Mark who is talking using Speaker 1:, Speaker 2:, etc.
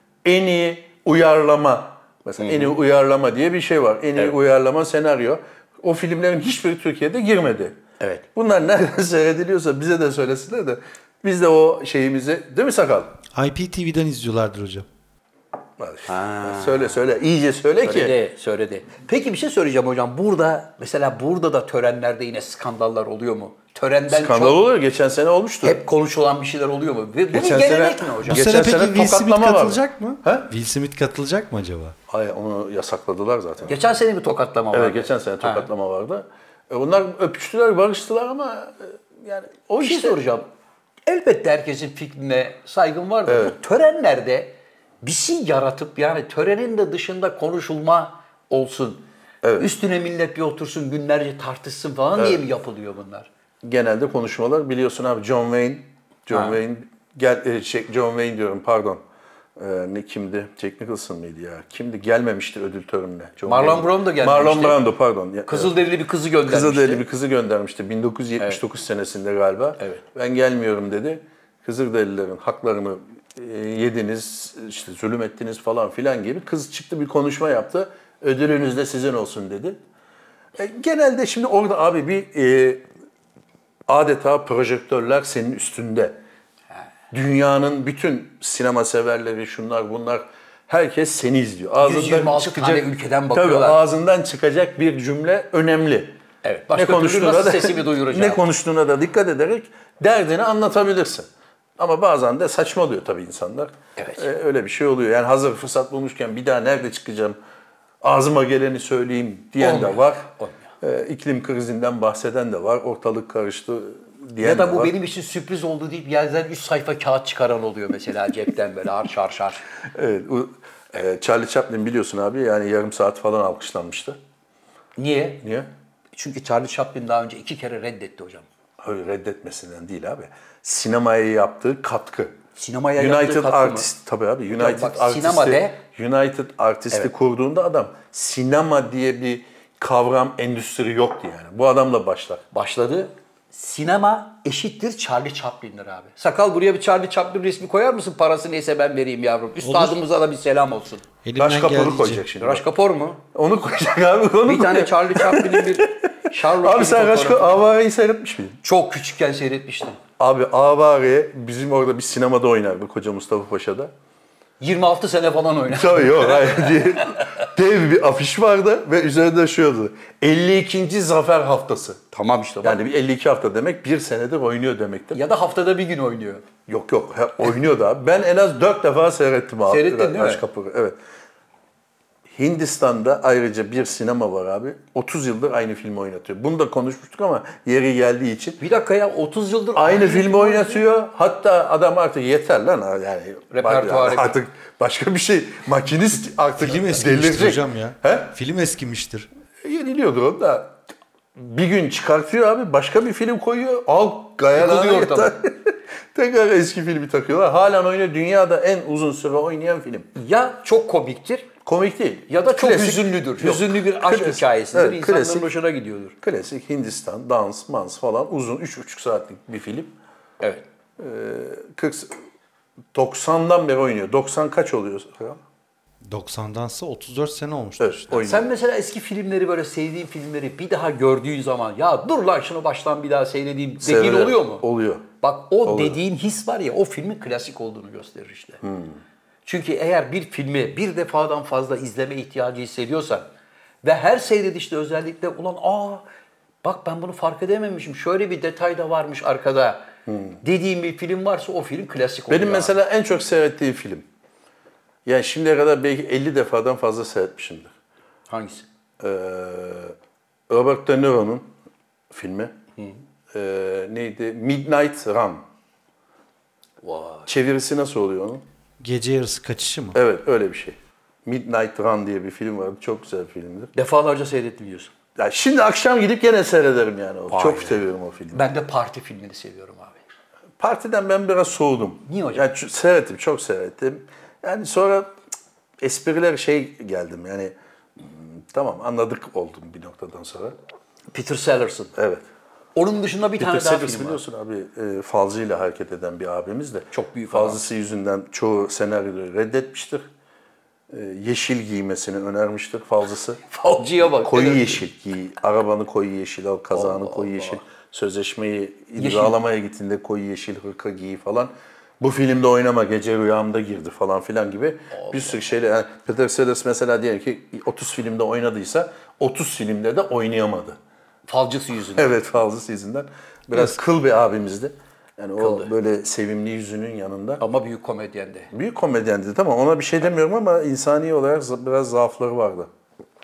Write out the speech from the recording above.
Speaker 1: en iyi uyarlama. Mesela en iyi uyarlama diye bir şey var. En iyi uyarlama senaryo. O filmlerin hiçbiri Türkiye'de girmedi.
Speaker 2: Evet.
Speaker 1: Bunlar nerede seyrediliyorsa bize de söylesinler de biz de o şeyimizi değil mi sakal?
Speaker 3: IPTV'den izliyorlardır hocam.
Speaker 1: Söyle söyle iyice söyle ki.
Speaker 2: Söyledi, söyledi. Peki bir şey söyleyeceğim hocam. Burada mesela burada da törenlerde yine skandallar oluyor mu? Törenden
Speaker 1: Skandal
Speaker 2: çok
Speaker 1: oluyor. Geçen sene olmuştu.
Speaker 2: hep konuşulan bir şeyler oluyor mu? Ve bu bir
Speaker 1: Geçen
Speaker 2: gelenek
Speaker 1: sene-
Speaker 2: mi hocam?
Speaker 3: Bu
Speaker 1: Geçen
Speaker 3: sene peki
Speaker 1: sene
Speaker 3: Will Smith
Speaker 1: tokatlama vardı.
Speaker 3: katılacak mı?
Speaker 1: He?
Speaker 3: Will Smith katılacak mı acaba?
Speaker 1: Hayır onu yasakladılar zaten.
Speaker 2: Geçen sene bir tokatlama vardı.
Speaker 1: Evet, geçen sene tokatlama vardı. E, Onlar öpüştüler, barıştılar ama e, yani o
Speaker 2: Bir şey
Speaker 1: işte
Speaker 2: soracağım. Elbette herkesin fikrine saygım vardır. Bu törenlerde bir şey yaratıp yani törenin de dışında konuşulma olsun. Üstüne millet bir otursun günlerce tartışsın falan diye mi yapılıyor bunlar?
Speaker 1: genelde konuşmalar biliyorsun abi John Wayne John Wayne gel e, şey, John Wayne diyorum pardon. Ee, ne kimdi? Technicals'ın mıydı ya? Kimdi? Gelmemişti ödül törenine. John
Speaker 2: Marlon
Speaker 1: Wayne.
Speaker 2: Brando gelmemişti.
Speaker 1: Marlon Brando pardon. Ya-
Speaker 2: Kızılderili bir kızı göndermişti.
Speaker 1: Kızılderili bir kızı göndermişti 1979 senesinde galiba.
Speaker 2: Evet.
Speaker 1: Ben gelmiyorum dedi. Kızılderililerin haklarını e, yediniz, işte zulüm ettiniz falan filan gibi. Kız çıktı bir konuşma yaptı. Ödülünüz de sizin olsun dedi. E, genelde şimdi orada abi bir e, adeta projektörler senin üstünde. Dünyanın bütün sinema severleri şunlar bunlar herkes seni izliyor.
Speaker 2: 126 tane ülkeden bakıyorlar.
Speaker 1: Tabii ağzından çıkacak bir cümle önemli.
Speaker 2: Evet, başka türlü nasıl sesimi duyuracağım?
Speaker 1: Ne konuştuğuna da dikkat ederek derdini anlatabilirsin. Ama bazen de saçma oluyor tabii insanlar.
Speaker 2: Evet.
Speaker 1: Ee, öyle bir şey oluyor. Yani hazır fırsat bulmuşken bir daha nerede çıkacağım, ağzıma geleni söyleyeyim diyen
Speaker 2: Olmuyor,
Speaker 1: de var.
Speaker 2: olmuyor.
Speaker 1: Ee, iklim krizinden bahseden de var. Ortalık karıştı diyen
Speaker 2: Ya da
Speaker 1: de
Speaker 2: bu
Speaker 1: var.
Speaker 2: benim için sürpriz oldu deyip yerden 3 sayfa kağıt çıkaran oluyor mesela cepten böyle arşar şar.
Speaker 1: Evet, o- e, Charlie Chaplin biliyorsun abi yani yarım saat falan alkışlanmıştı.
Speaker 2: Niye?
Speaker 1: Niye?
Speaker 2: Çünkü Charlie Chaplin daha önce iki kere reddetti hocam.
Speaker 1: Öyle reddetmesinden değil abi. Sinemaya yaptığı katkı.
Speaker 2: Sinemaya yaptığı
Speaker 1: United
Speaker 2: katkı mı?
Speaker 1: Artist tabii abi United
Speaker 2: bak,
Speaker 1: Artist'i
Speaker 2: sinema de-
Speaker 1: United Artist'i kurduğunda adam sinema diye bir kavram endüstri yoktu yani. Bu adamla başlar.
Speaker 2: Başladı. Sinema eşittir Charlie Chaplin'dir abi. Sakal buraya bir Charlie Chaplin resmi koyar mısın? Parası neyse ben vereyim yavrum. Üstadımıza da bir selam olsun.
Speaker 3: Elimden
Speaker 1: Taş kapuru
Speaker 3: geldiğince.
Speaker 1: koyacak şimdi.
Speaker 2: Raş Kapor mu?
Speaker 1: Onu koyacak abi. Onu
Speaker 2: Bir
Speaker 1: koyacak.
Speaker 2: tane Charlie Chaplin'in bir Sherlock'un
Speaker 1: Abi sen
Speaker 2: bir
Speaker 1: Raşko
Speaker 2: fotoğrafı.
Speaker 1: Avare'yi seyretmiş miydin?
Speaker 2: Çok küçükken seyretmiştim.
Speaker 1: Abi Avare bizim orada bir sinemada oynardı Koca Mustafa Paşa'da.
Speaker 2: 26 sene falan oynadı.
Speaker 1: Tabii yok hayır değil. Dev bir afiş vardı ve üzerinde şu yazıyordu. 52. Zafer Haftası.
Speaker 2: Tamam işte.
Speaker 1: Yani bir 52 hafta demek bir senedir oynuyor demektir.
Speaker 2: Ya da haftada bir gün oynuyor.
Speaker 1: Yok yok he- oynuyordu abi. Ben en az 4 defa seyrettim abi.
Speaker 2: Seyrettin değil mi?
Speaker 1: Raj Kapur'u, evet. Hindistan'da ayrıca bir sinema var abi. 30 yıldır aynı filmi oynatıyor. Bunu da konuşmuştuk ama yeri geldiği için.
Speaker 2: Bir dakika ya 30 yıldır
Speaker 1: Aynı filmi oynatıyor. Hatta adam artık yeter lan ha, yani.
Speaker 2: Repertuarı-
Speaker 1: Artık başka bir şey. Makinist artık
Speaker 3: Film eskimiştir
Speaker 1: delirecek.
Speaker 3: hocam ya.
Speaker 1: He?
Speaker 3: Film eskimiştir.
Speaker 1: Yeniliyordur o da. Bir gün çıkartıyor abi başka bir film koyuyor. Al gayalana
Speaker 2: Yıkılıyor
Speaker 1: yeter. Tekrar eski filmi takıyorlar. Halen oynuyor. Dünyada en uzun süre oynayan film.
Speaker 2: ya çok komiktir
Speaker 1: Komik değil.
Speaker 2: ya da çok
Speaker 1: Klasik-
Speaker 2: hüzünlüdür.
Speaker 1: Yok.
Speaker 2: Hüzünlü bir aşk
Speaker 1: Klasik-
Speaker 2: hikayesidir.
Speaker 1: Evet,
Speaker 2: İnsanların
Speaker 1: klasik,
Speaker 2: hoşuna gidiyordur.
Speaker 1: klasik Hindistan, dans, mans falan uzun 3,5 saatlik bir film.
Speaker 2: Evet.
Speaker 1: 40, 90'dan beri oynuyor. 90 kaç oluyor? Evet,
Speaker 3: 90'dansa 34 sene olmuştur.
Speaker 1: oynuyor.
Speaker 2: Sen mesela eski filmleri böyle sevdiğin filmleri bir daha gördüğün zaman ya dur lan şunu baştan bir daha seyredeyim dediğin
Speaker 1: Seyreder-
Speaker 2: oluyor mu?
Speaker 1: Oluyor. Hmm.
Speaker 2: Bak o dediğin his var ya o filmin klasik olduğunu gösterir işte. Çünkü eğer bir filmi bir defadan fazla izleme ihtiyacı hissediyorsan ve her seyredişte özellikle ulan aa bak ben bunu fark edememişim şöyle bir detay da varmış arkada dediğin bir film varsa o film klasik oluyor.
Speaker 1: Hmm. Benim mesela en çok seyrettiğim film. Yani şimdiye kadar belki 50 defadan fazla seyretmişimdir.
Speaker 2: Hangisi?
Speaker 1: Ee, Robert De Niro'nun filmi. Ee, neydi? Midnight Run.
Speaker 2: Vay.
Speaker 1: Çevirisi nasıl oluyor onun?
Speaker 3: Gece yarısı kaçışı mı?
Speaker 1: Evet öyle bir şey. Midnight Run diye bir film vardı. Çok güzel filmdir.
Speaker 2: Defalarca seyrettim diyorsun.
Speaker 1: Ya şimdi akşam gidip gene seyrederim yani. o.
Speaker 2: Vay
Speaker 1: Çok
Speaker 2: be.
Speaker 1: seviyorum o filmi.
Speaker 2: Ben de parti filmini seviyorum abi.
Speaker 1: Partiden ben biraz soğudum.
Speaker 2: Niye hocam?
Speaker 1: Yani çü- seyrettim, çok seyrettim. Yani sonra cık, espriler şey geldim yani hmm, tamam anladık oldum bir noktadan sonra.
Speaker 2: Peter Sellers'ın.
Speaker 1: Evet.
Speaker 2: Onun dışında bir
Speaker 1: Peter
Speaker 2: tane daha
Speaker 1: Sellers
Speaker 2: film var.
Speaker 1: biliyorsun abi e, fazlıyla hareket eden bir abimiz de.
Speaker 2: Çok büyük
Speaker 1: Fazlısı yüzünden çoğu senaryoyu reddetmiştir. E, yeşil giymesini önermiştir fazlası.
Speaker 2: Falcıya bak.
Speaker 1: Koyu
Speaker 2: Evet.
Speaker 1: yeşil giy, arabanı koyu yeşil al, kazağını koyu yeşil, sözleşmeyi imzalamaya gittiğinde koyu yeşil hırka giy falan. Bu filmde oynama, gece rüyamda girdi falan filan gibi bir sürü şeyle. Yani Peter Sellers mesela diyelim ki 30 filmde oynadıysa 30 filmde de oynayamadı.
Speaker 2: Falcısı yüzünden.
Speaker 1: Evet fazlası yüzünden. Biraz kıl bir abimizdi. Yani
Speaker 2: Kıldı.
Speaker 1: o böyle sevimli yüzünün yanında.
Speaker 2: Ama büyük komedyen de.
Speaker 1: Büyük komedyendi tamam ona bir şey demiyorum ama insani olarak za- biraz zaafları vardı.